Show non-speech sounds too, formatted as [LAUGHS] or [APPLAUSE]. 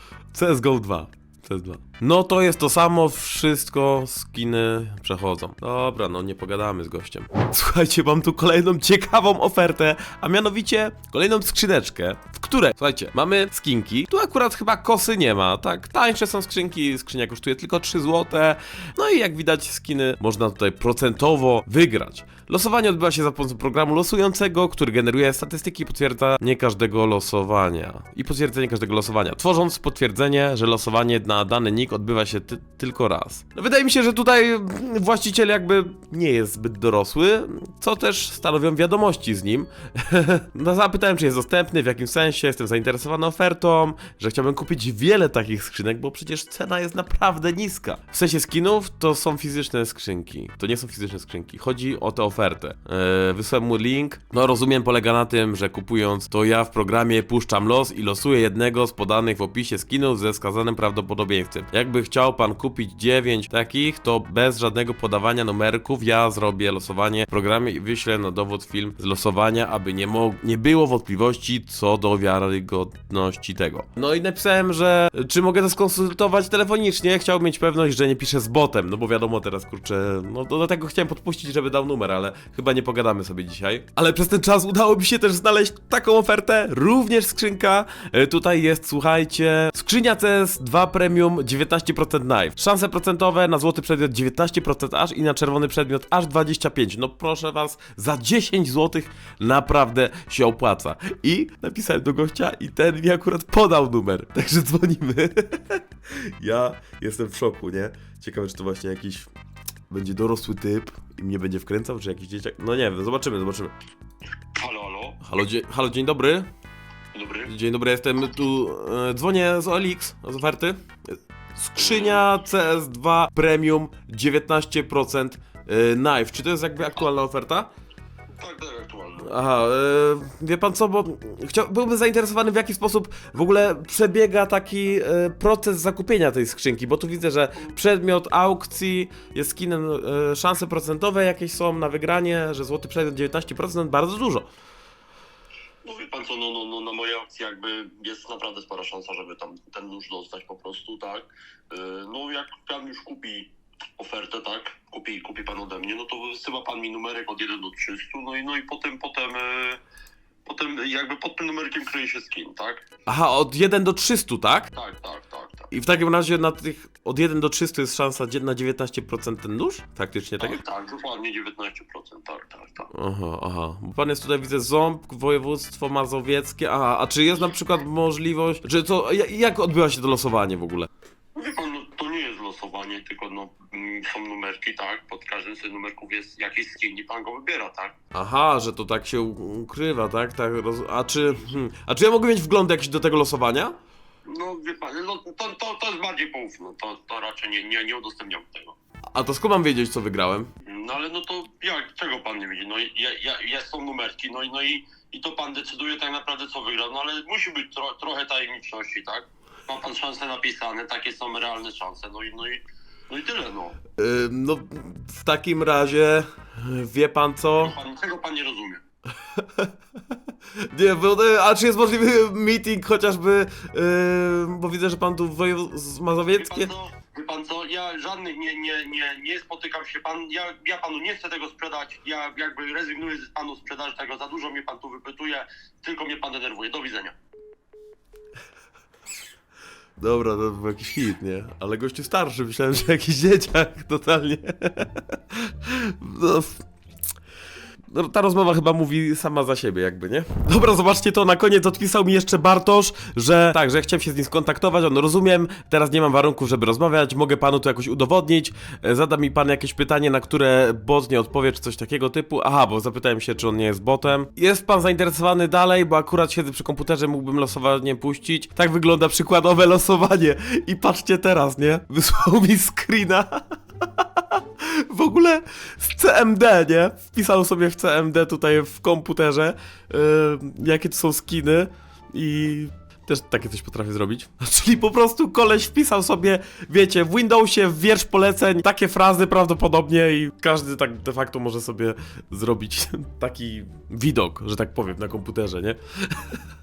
CSGO 2. CS2. No to jest to samo, wszystko skiny przechodzą. Dobra, no nie pogadamy z gościem. Słuchajcie, mam tu kolejną ciekawą ofertę, a mianowicie kolejną skrzyneczkę, w której, słuchajcie, mamy skinki. Tu akurat chyba kosy nie ma, tak? Tańsze są skrzynki, skrzynia kosztuje tylko 3 zł. No i jak widać, skiny można tutaj procentowo wygrać. Losowanie odbywa się za pomocą programu losującego, który generuje statystyki i potwierdza nie każdego losowania. I potwierdzenie każdego losowania. Tworząc potwierdzenie, że losowanie na dany nick odbywa się ty tylko raz. No wydaje mi się, że tutaj właściciel jakby nie jest zbyt dorosły, co też stanowią wiadomości z nim. [LAUGHS] no zapytałem, czy jest dostępny, w jakim sensie, jestem zainteresowany ofertą, że chciałbym kupić wiele takich skrzynek, bo przecież cena jest naprawdę niska. W sensie skinów to są fizyczne skrzynki. To nie są fizyczne skrzynki. Chodzi o tę ofertę. Eee, wysłałem mu link. No rozumiem, polega na tym, że kupując to ja w programie puszczam los i losuję jednego z podanych w opisie skinów ze wskazanym prawdopodobieństwem. Jakby chciał pan kupić 9 takich, to bez żadnego podawania numerków ja zrobię losowanie w programie i wyślę na dowód film z losowania, aby nie, nie było wątpliwości co do wiarygodności tego. No i napisałem, że czy mogę to skonsultować telefonicznie, chciałbym mieć pewność, że nie piszę z botem, no bo wiadomo teraz, kurczę, no do tego chciałem podpuścić, żeby dał numer, ale chyba nie pogadamy sobie dzisiaj. Ale przez ten czas udało mi się też znaleźć taką ofertę, również skrzynka. E, Tutaj jest, słuchajcie, skrzynia CS2 Premium 19% knife. Szanse procentowe na złoty przedmiot 19% aż i na czerwony przedmiot aż 25. No proszę was, za 10 zł naprawdę się opłaca. I napisałem do gościa i ten mi akurat podał numer, [LAUGHS] także dzwonimy. [LAUGHS] ja jestem w szoku, nie? Ciekawe, czy to właśnie jakiś będzie dorosły typ i mnie będzie wkręcał, czy jakiś dzieciak. No nie wiem, zobaczymy, zobaczymy. Halo, halo. Halo, dzie- halo dzień dobry. Dobry. Dzień dobry, jestem tu. E, dzwonię z OLX, z oferty. Skrzynia CS2 Premium 19% e, knife. Czy to jest jakby aktualna oferta? Tak, tak, aktualny. Aha, e, wie pan co, bo chciał, byłbym zainteresowany w jaki sposób w ogóle przebiega taki e, proces zakupienia tej skrzynki, bo tu widzę, że przedmiot aukcji jest skinem, szanse procentowe jakieś są na wygranie, że złoty przedmiot 19%, bardzo dużo. No wie pan co, no, no, no na mojej aukcji jakby jest naprawdę spora szansa, żeby tam ten nóż dostać po prostu, tak? Yy, No jak pan już kupi ofertę, tak? Kupi, kupi pan ode mnie, no to wysyła pan mi numerek od 1 do 300, no i, no i potem, potem, yy, potem jakby pod tym numerkiem kryje się skin, tak? Aha, od 1 do 300, tak? Tak, tak, tak, tak. I w takim razie na tych od 1 do 300 jest szansa dzie- na 19% ten nóż? Faktycznie tak? Tak, tak, dokładnie 19%, tak, tak, tak. Aha, aha. Bo pan jest tutaj, widzę, Ząb, województwo mazowieckie. Aha, a czy jest na przykład możliwość, że to, ja- jak odbywa się to losowanie w ogóle? Wie pan, no, to nie jest losowanie, tylko no, mm, są numerki, tak? Pod każdym z tych numerków jest jakiś skin i pan go wybiera, tak? Aha, że to tak się u- ukrywa, tak? tak roz... a, czy, hmm, a czy ja mogę mieć wgląd jakiś do tego losowania? No wie pan, no, to, to, to jest bardziej poufne, to, to raczej nie, nie, nie udostępniam tego. A to skąd mam wiedzieć, co wygrałem? No ale no to jak, czego pan nie widzi? No ja, ja, ja są numerki, no i, no i, i to pan decyduje tak naprawdę co wygra, no ale musi być tro, trochę tajemniczności, tak? Ma pan szanse napisane, takie są realne szanse, no i, no i, no i tyle, no. Yy, no, w takim razie, wie pan co? Pan, czego pan nie rozumie? [LAUGHS] Nie, bo, e, a czy jest możliwy meeting chociażby, yy, bo widzę, że pan tu wojew... z Wie mazowieckie? pan co? Wie pan co? Ja żadnych nie, nie, nie, nie spotykam się pan. Ja, ja panu nie chcę tego sprzedać. Ja jakby rezygnuję z panu sprzedaży tego. Za dużo mnie pan tu wypytuje, tylko mnie pan denerwuje. Do widzenia. Dobra, to był jakiś hit, nie? Ale gościu starszy, myślałem, że jakiś dzieciak, totalnie. [LAUGHS] No, no, ta rozmowa chyba mówi sama za siebie, jakby, nie? Dobra, zobaczcie to, na koniec odpisał mi jeszcze Bartosz, że tak, że chciałem się z nim skontaktować, on rozumiem, teraz nie mam warunków, żeby rozmawiać, mogę panu to jakoś udowodnić, E, zada mi pan jakieś pytanie, na które bot nie odpowie, czy coś takiego typu, aha, bo zapytałem się, czy on nie jest botem. Jest pan zainteresowany dalej, bo akurat siedzę przy komputerze, mógłbym losowanie puścić. Tak wygląda przykładowe losowanie i patrzcie teraz, nie? Wysłał mi screena. Ogóle z CMD, nie? Wpisał sobie w CMD tutaj w komputerze, yy, jakie to są skiny i też takie coś potrafię zrobić. [LAUGHS] Czyli po prostu koleś wpisał sobie, wiecie, w Windowsie w wiersz poleceń takie frazy prawdopodobnie i każdy tak de facto może sobie zrobić [LAUGHS] taki widok, że tak powiem, na komputerze, nie?